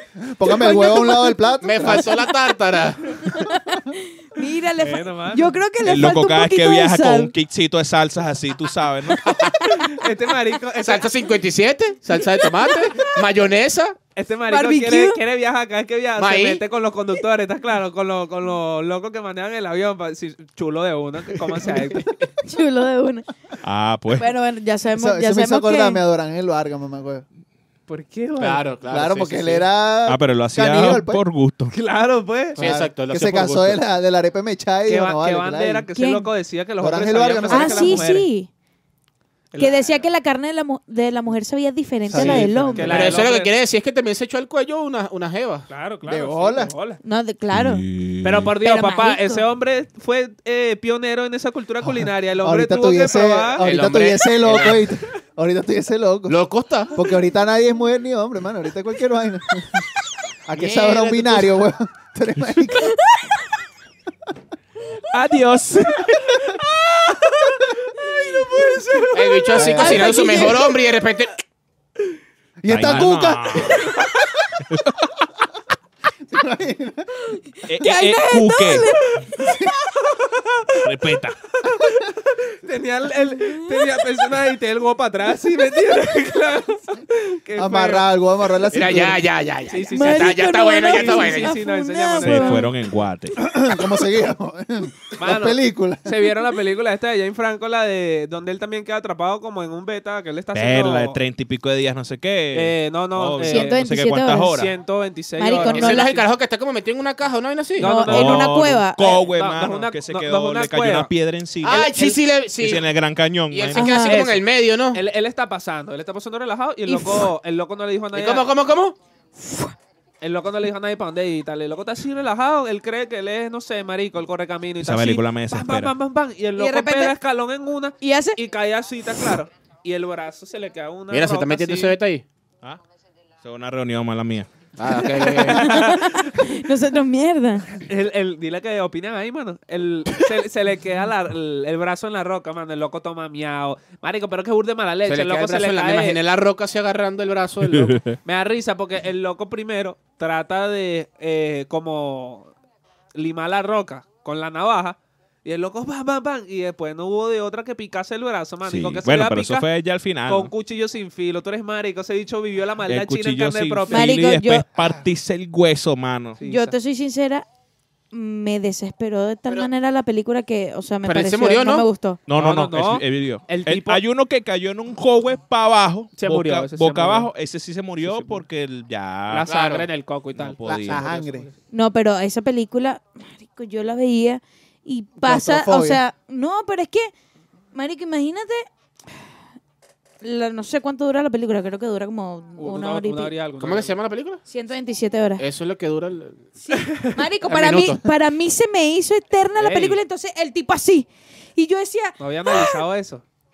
Póngame el huevo a un lado del plato. Me faltó la tártara. Mira, le fa- Bueno, mano. yo creo que le El falta loco un cada vez poquito que viaja de con sal. un kitcito de salsas así, tú sabes, ¿no? Este marico, este, Salsa 57, salsa de tomate, mayonesa. este marico Barbecue. quiere, quiere viajar cada vez que viaja. Se Maíz. mete con los conductores, ¿estás claro? Con, los con los locos que manejan el avión. pa- si- chulo de uno, que cómanse a esto. Chulo de una. Ah, pues. Bueno, bueno, ya sabemos, Eso, ya eso me hizo sabemos acordarme a que... Don Ángel Vargas, mamá. güey. ¿Por qué, güey? Claro, claro. Claro, sí, porque sí, él sí. era. Ah, pero lo hacía caníbal, pues. por gusto. Claro, pues. Sí, exacto. lo Que hacía se por casó gusto. de la, de la arepa mechada y ¿Qué, dijo, ba- no, vale, qué que la bandera hay. que ese ¿Quién? loco decía que los Por hombres Ángel sabían Vargas, no mejor Ah, sabía que las sí, mujeres. sí. Que decía que la carne de la, mu- de la mujer sabía diferente a Sí, la del diferente. hombre. la Pero del eso lo que hombre. quiere decir es que también se echó al cuello una, una jeva. Claro, claro. De sí, bola. No, de- claro. Sí. Pero por Dios, Pero, papá, marico. ese hombre fue eh, pionero en esa cultura culinaria. El hombre Ah, Ahorita ah, tuvo que tuviese, probar. El ahorita hombre- tuviese loco. ¿viste? Ahorita tuviese loco. Loco está. Porque ahorita nadie es mujer ni hombre, mano. Ahorita cualquier vaina. ¿A qué Mierda, sabrá un tú- binario, weón? Tú eres marico. Adiós. El bicho así Ay, cocinando su aquí mejor hombre y de repente. Y esta Ay, no. cuca. Eh, eh, eh, cuque. Respeta. pues, tenía el, el- tenía personas y te el huevo para atrás, ¿sí me entiendes? Claro. que Amarrar algo, amarrar la Mira, cintura. ya, ya, ya, ya. Sí, sí, ya, está, Marico, ya está no, bueno, ya no, está sí, bueno. sí, ya. sí, no, ese ya afunado, me Se weón. fueron en guate. Ah, ¿Cómo seguíamos? Las Mano. películas. Se vieron la película esta de Jane Franco, la de donde él también queda atrapado como en un beta, que él está haciendo... Perla de treinta y pico de días, no sé qué. Eh, no, no, Oh, eh, no sé qué 127 cuántas horas. horas. 126 Marico, horas. no Ese no es la- el carajo que está como metido en una caja, una vaina así. No, no, no. en una No, cueva. Un cogue, Eh, no, mano, no es una- que se no, no es quedó, una le cayó una cueva. piedra encima. Ay, Él- sí, él- sí, le- Y sí. en el Gran Cañón. Y él se man. queda así como en Eso. el medio, ¿no? Él, él está pasando, él está pasando relajado y el Y loco, el loco no le dijo a ¿Y nadie. cómo, cómo, cómo? El loco no le dijo a nadie para dónde ir y tal. El loco está así relajado, él cree que él es, no sé, marico, el correcamino y Esa tal. así, película me pam, desespera. Pam, pam, pam, pam, Y el Y de loco repente- pega escalón en una Y hace. y cae así, está claro. Y el brazo se le queda una. Mira, se está roca metiendo así. ese beta ahí. Ah, eso es una reunión mala mía. Ah, ok, ok, ok. Nosotros mierda. El, el- dile que opinan ahí, mano. El, se, se le queda la- el, el brazo en la roca, mano. El loco toma miau. Marico, pero es que burde mala Se leche. le el cae loco el se brazo le en la- cae. Me imaginé la roca así agarrando el brazo del loco. Me da risa porque el loco primero trata de eh, como limar la roca con la navaja. Y el loco, bam, bam, bam. Y después no hubo de otra que picase el brazo, Sí. manico. Que se le Bueno, iba a pero eso picar fue ya al final. Con ¿no? cuchillo sin filo. Tú eres marico. Ese dicho vivió la maldad El china en cuchillo carne sin propia. filo y Marico, yo- después partís el hueso, mano. Sí, Yo sa- te soy sincera, me desesperó de tal Pero- manera la película que, o sea, me Pero él pareció, se murió, ¿no? me gustó. No, no, no. No, no, no. es- es video. El El- tipo- hay uno que cayó en un cogue para abajo. Se boca, murió, ese se boca murió. abajo. Ese sí se murió Sí, se murió. porque el- ya. Claro. La sangre en el coco y no tal. La podía. sangre. No, pero esa película, marico, yo la veía y pasa, o Claustrofobia. sea, no, pero es que, marico, imagínate, la- no sé cuánto dura la película, creo que dura Uh, como una, hora y una hora y pico. algo, ¿Cómo una que se llama la película? 127 horas. Eso es lo que dura el... Marico, El para mí, minuto. para mí se me hizo eterna la Ey. película, entonces el tipo así. Y yo decía, No había analizado eso.